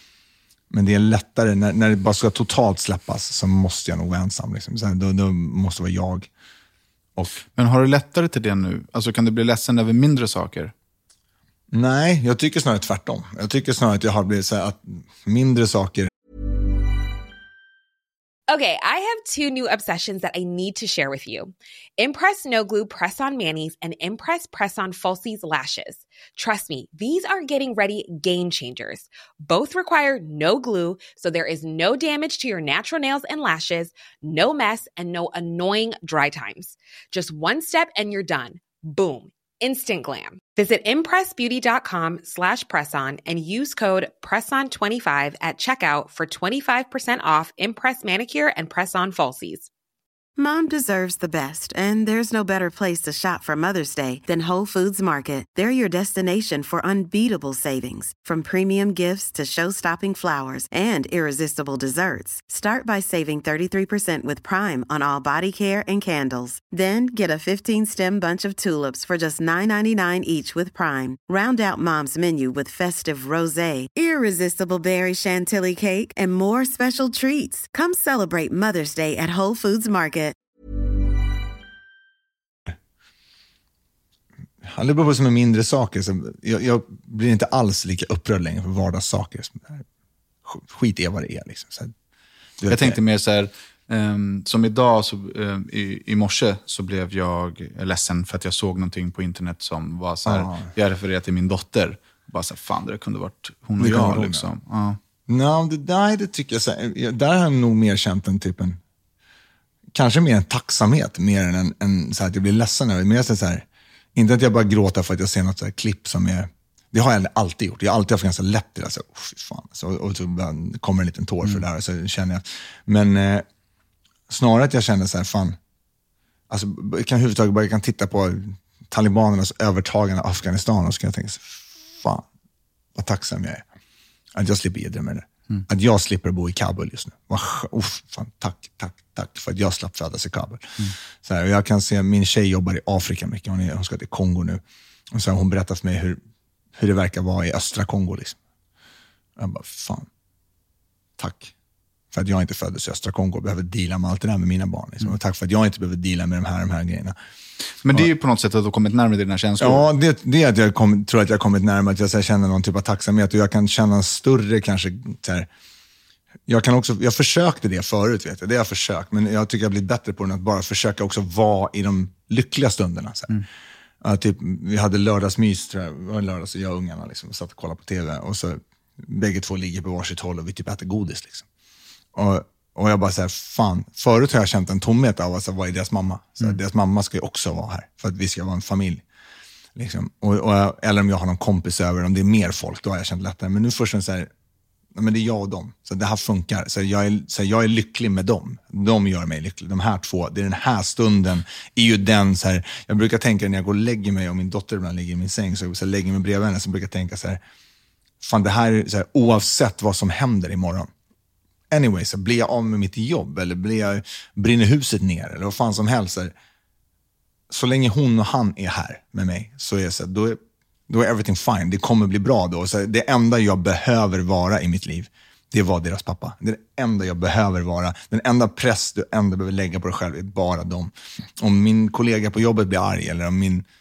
men det är lättare, när, när det bara ska totalt släppas så måste jag nog vara ensam. Liksom. Så då, då måste det vara jag. Och, men har du lättare till det nu? Alltså kan du bli ledsen över mindre saker? Nej, jag tycker snarare tvärtom. Jag tycker snarare att jag har blivit så här att mindre saker Okay, I have two new obsessions that I need to share with you. Impress No Glue Press On Manis and Impress Press On Falsies Lashes. Trust me, these are getting ready game changers. Both require no glue, so there is no damage to your natural nails and lashes, no mess, and no annoying dry times. Just one step and you're done. Boom instant glam. Visit impressbeauty.com slash presson and use code PRESSON25 at checkout for 25% off Impress Manicure and Press-On Falsies. Mom deserves the best, and there's no better place to shop for Mother's Day than Whole Foods Market. They're your destination for unbeatable savings, from premium gifts to show-stopping flowers and irresistible desserts. Start by saving 33% with Prime on all body care and candles. Then get a 15-stem bunch of tulips for just $9.99 each with Prime. Round out Mom's menu with festive rosé, irresistible berry chantilly cake, and more special treats. Come celebrate Mother's Day at Whole Foods Market. Det beror på som är mindre saker. Så jag, jag, blir inte alls lika upprörd längre för vardagssaker. Skit är vad det är. Liksom. Så, jag tänkte mer så här, Ehm, som idag, så, ehm, i, i morse, så blev jag ledsen för att jag såg någonting på internet som var så här, Ah. jag refererade till min dotter. Bara så här, fan det kunde varit hon och Det jag. Liksom. Ja. No, det, nej, det tycker jag. Så här, där har jag nog mer känt en typ en, kanske mer en tacksamhet, mer än en, en så här, att jag blir ledsen över. Mer så här, inte att jag bara gråter för att jag ser något så här klipp som är, det har jag alltid gjort. Jag har alltid haft ganska lätt till det. Så, oh, fy fan. Så, och så kommer en liten tår för det där, så känner jag. Men eh, snarare att jag känner så här, fan, alltså, jag kan överhuvudtaget bara jag kan titta på talibanernas övertagande av Afghanistan och så kan jag tänka, så, fan, vad tacksam jag är. Att jag slipper jiddra med det. Att jag slipper bo i Kabul just nu. Uff, fan, tack, tack, tack för att jag slapp födas i Kabul. Så här, och jag kan se, min tjej jobbar i Afrika mycket. Hon, är, hon ska till Kongo nu. Och så har hon berättat för mig hur, hur det verkar vara i östra Kongo. Liksom. Jag bara, fan, tack. För att jag inte föddes i östra Kongo och behöver deala med allt det där med mina barn. Liksom. Och tack för att jag inte behöver deala med de här, de här grejerna. Men det är ju på något sätt att du har kommit närmare dina känslor. Ja, det, det är att jag kom, tror att jag har kommit närmare, att jag här, känner någon typ av tacksamhet och jag kan känna en större kanske, här, jag, kan också, jag försökte det förut, vet jag. det har jag försökt, men jag tycker jag har blivit bättre på det, att bara försöka också vara i de lyckliga stunderna. Så här. Ja, typ, vi hade lördagsmys, tror jag, det var en lördag, så jag och ungarna liksom, satt och kollade på tv och så bägge två ligger på varsitt håll och vi typ äter godis. Liksom. Och, och jag bara så här, fan, förut har jag känt en tomhet av att vara deras mamma. Så här, Deras mamma ska ju också vara här, för att vi ska vara en familj. Liksom. Och, och, eller om jag har någon kompis över, om det är mer folk, då har jag känt lättare. Men nu först så här, men det är jag och dem. Så det här funkar. Så jag, är, så jag är lycklig med dem. De gör mig lycklig. De här två, det är den här stunden, är ju den, så här, jag brukar tänka när jag går och lägger mig och min dotter ibland ligger i min säng, så, så lägger jag mig bredvid henne, så brukar jag tänka så här, fan det här är så här, oavsett vad som händer imorgon. Anyway, så blir jag av med mitt jobb eller blir jag, brinner huset ner eller vad fan som helst. Så, länge hon och han är här med mig så är, så här, då, är, då är everything fine. Det kommer bli bra då. Så här, det enda jag behöver vara i mitt liv, det var deras pappa. Det är det enda jag behöver vara. Den enda press du ändå behöver lägga på dig själv är bara dem. Om min kollega på jobbet blir arg eller om min